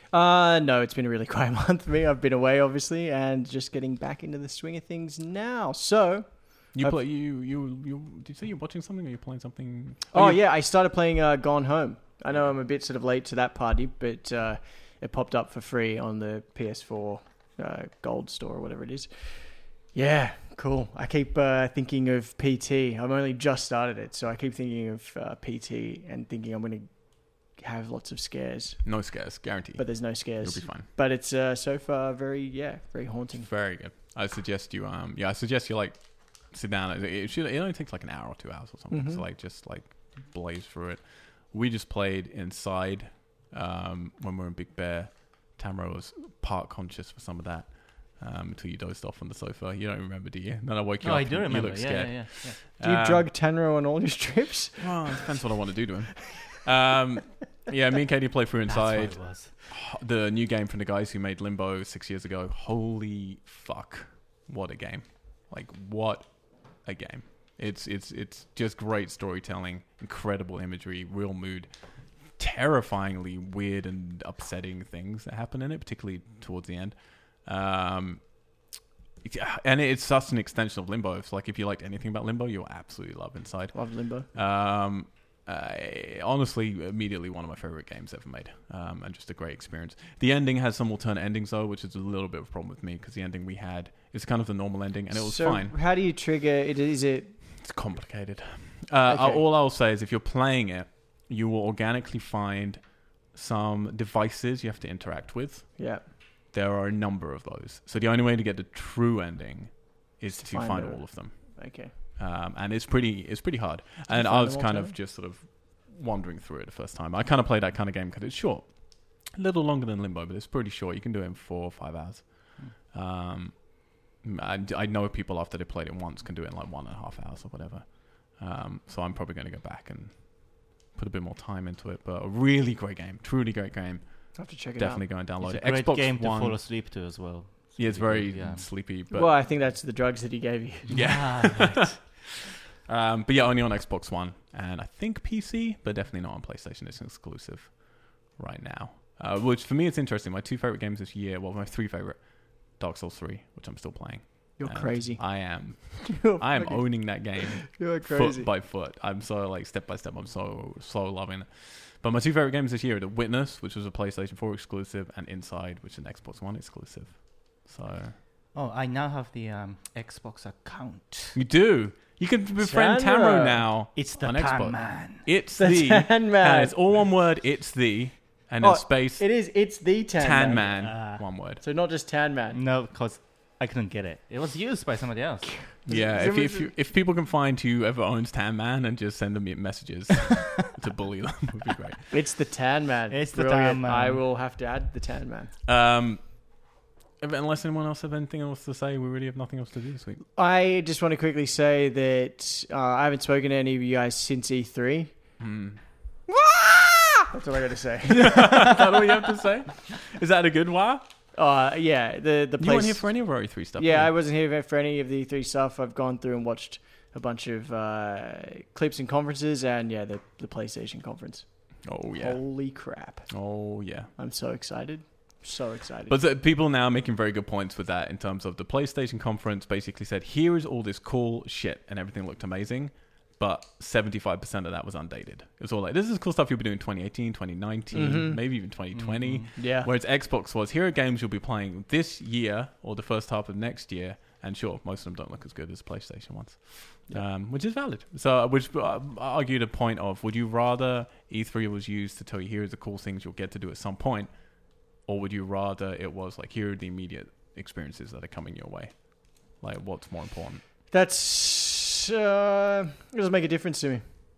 Uh no, it's been a really quiet month for me. I've been away obviously and just getting back into the swing of things now. So You I've- play you you you. Did you say you're watching something or you're playing something? Oh, you- yeah, I started playing uh, Gone Home. I know I'm a bit sort of late to that party, but uh, it popped up for free on the PS4 uh, Gold store or whatever it is. Yeah, cool. I keep uh, thinking of PT. I've only just started it, so I keep thinking of uh, PT and thinking I'm going to have lots of scares, No scares, guarantee. but there's no You'll scares. be fine. But it's uh, so far very, yeah, very haunting. Very good. I suggest you um yeah I suggest you like sit down. It, it should it only takes like an hour or two hours or something. Mm-hmm. Mhm. So like just like blaze through it. We just played inside um when we were in Big Bear. Tamara was part conscious for some of that um, until you dozed off on the sofa. You don't remember, do you? And then I woke you No, up. Oh, I do and remember. You looked yeah, scared. yeah, yeah, yeah. Do you Um, drug Tanro on all your trips? Well, it depends what I want to do to him. Um, yeah, me and Katie play through That's what Inside, it was. the new game from the guys who made Limbo six years ago. Holy fuck, what a game! Like what a game! It's it's it's just great storytelling, incredible imagery, real mood, terrifyingly weird and upsetting things that happen in it, particularly towards the end. Um, yeah, and it's such an extension of Limbo. It's like if you liked anything about Limbo, you'll absolutely love Inside. Love Limbo. Um, I, honestly, immediately one of my favorite games ever made, um, and just a great experience. The ending has some alternate endings though, which is a little bit of a problem with me because the ending we had is kind of the normal ending, and it was so fine. How do you trigger it? Is it It's complicated. Uh, Okay. All I'll say is if you're playing it, you will organically find some devices you have to interact with. yeah? There are a number of those, so the only way to get the true ending is to find find a- all of them Okay. um, and it's pretty it's pretty hard. you And I find was them all kind challenging? of just sort of wandering through it the first time. I kind of play that kind of game because it's short, a little longer than Limbo, but it's pretty short. You can do it in four or five hours. Hmm. Um, I, I know people after they played it once can do it in like one and a half hours or whatever. Um, so I'm probably going to go back and put a bit more time into it. But a really great game, truly great game. I have to check it Definitely go and download It's a it. great Xbox game One. to fall asleep to as well. yeah, it's very Yeah. sleepy, out. but Well, I think that's the drugs that he gave you. Yeah. right. Um, but yeah, only on Xbox One and I think PC, but definitely not on PlayStation. It's exclusive right now. Uh, which for me, it's interesting. My two favorite games this year, well, my three favorite, Dark Souls Three, which I'm still playing. You're And crazy. I am. You're Uh, I am fucking- owning that game You're crazy. foot by foot. I'm so like step by step. I'm so so loving it. But my two favorite games this year are The Witness, which was a PlayStation 4 exclusive, and Inside, which is an Xbox One exclusive. So Oh, I now have the um, Xbox account. you do. You can befriend Tamro Sandra. now. It's the On Xbox. Pan Man. It's The the Tan Man. And it's all one word. It's the and Oh, then space it is. It's the Tan, tan, man. man. Ah. one word. So not just Tan Man. No, because I couldn't get it. It was used by somebody else. Yeah. is If, it- if you, if people can find whoever owns tan man and just send them messages to bully them would be great. It's the Tan Man. It's the Brilliant. Tan Man. I will have to add the Tan Man. Um, if- unless anyone else have anything else to say, we really have nothing else to do this week. I just want to quickly say that uh, I haven't spoken to any of you guys since E3. Hmm. That's all I got to say. Is that all you have to say? Is that a good why? uh, yeah, the the You weren't place. here for any of our E3 stuff. yeah, I were wasn't here for any of the E3 stuff. I've gone through and watched a bunch of uh, clips and conferences, and yeah, the the PlayStation conference. you? Oh yeah. Holy crap! Oh yeah. I'm so excited. So excited. But so people now are making very good points with that in terms of the PlayStation conference basically said, here is all this cool shit, and everything looked amazing. But 75% of that was undated. It was all like, this is cool stuff you'll be doing 2018, 2019, Mhm. maybe even 2020. Mm-hmm. Mm. yeah, Whereas Xbox was, here are games you'll be playing this year or the first half of next year. And sure, most of them don't look as good as PlayStation ones, Yeah. um, which is valid. So, uh, which uh, I argued a point of would you rather E3 was used to tell you here are the cool things you'll get to do at some point, or would you rather it was like here are the immediate experiences that are coming your way? Like, what's more important? that's uh, it doesn't make a difference to me.